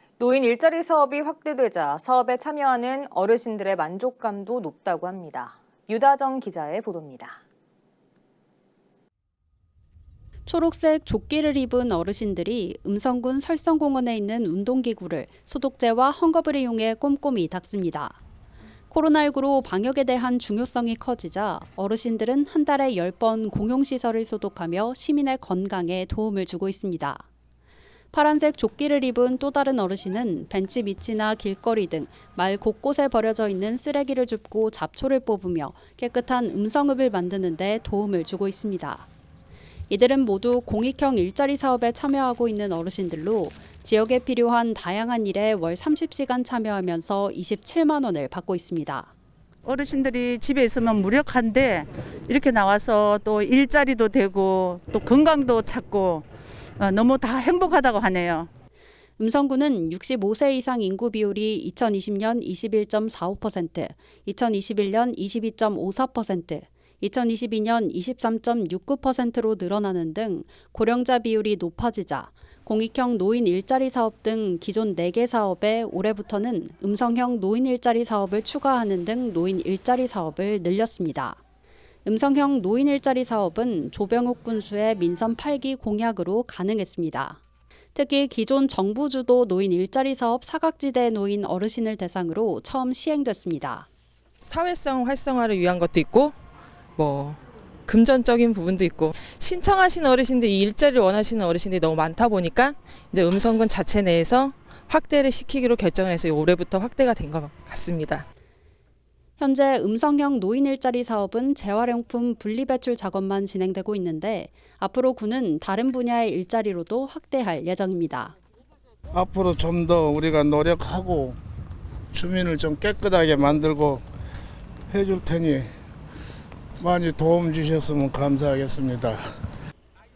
노인 일자리 사업이 확대되자 사업에 참여하는 어르신들의 만족감도 높다고 합니다. 유다정 기자의 보도입니다. 초록색 조끼를 입은 어르신들이 음성군 설성공원에 있는 운동기구를 소독제와 헝겊을 이용해 꼼꼼히 닦습니다. 코로나19로 방역에 대한 중요성이 커지자 어르신들은 한 달에 10번 공용시설을 소독하며 시민의 건강에 도움을 주고 있습니다. 파란색 조끼를 입은 또 다른 어르신은 벤치 밑이나 길거리 등 말 곳곳에 버려져 있는 쓰레기를 줍고 잡초를 뽑으며 깨끗한 음성읍을 만드는 데 도움을 주고 있습니다. 이들은 모두 공익형 일자리 사업에 참여하고 있는 어르신들로 지역에 필요한 다양한 일에 월 30시간 참여하면서 27만 원을 받고 있습니다. 어르신들이 집에 있으면 무력한데 이렇게 나와서 또 일자리도 되고 또 건강도 찾고 어, 너무 다 행복하다고 하네요. 음성군은 65세 이상 인구 비율이 2020년 21.45%, 2021년 22.54%, 2022년 23.69%로 늘어나는 등 고령자 비율이 높아지자 공익형 노인 일자리 사업 등 기존 4개 사업에 올해부터는 음성형 노인 일자리 사업을 추가하는 등 노인 일자리 사업을 늘렸습니다. 음성형 노인 일자리 사업은 조병욱 군수의 민선 8기 공약으로 가능했습니다. 특히 기존 정부 주도 노인 일자리 사업 사각지대 노인 어르신을 대상으로 처음 시행됐습니다. 사회성 활성화를 위한 것도 있고 뭐 금전적인 부분도 있고 신청하신 어르신들 이 일자리를 원하시는 어르신들이 너무 많다 보니까 이제 음성군 자체 내에서 확대를 시키기로 결정을 해서 올해부터 확대가 된 것 같습니다. 현재 음성형 노인 일자리 사업은 재활용품 분리 배출 작업만 진행되고 있는데 앞으로 군은 다른 분야의 일자리로도 확대할 예정입니다. 앞으로 좀 더 우리가 노력하고 주민을 좀 깨끗하게 만들고 해줄 테니 많이 도움 주셨으면 감사하겠습니다.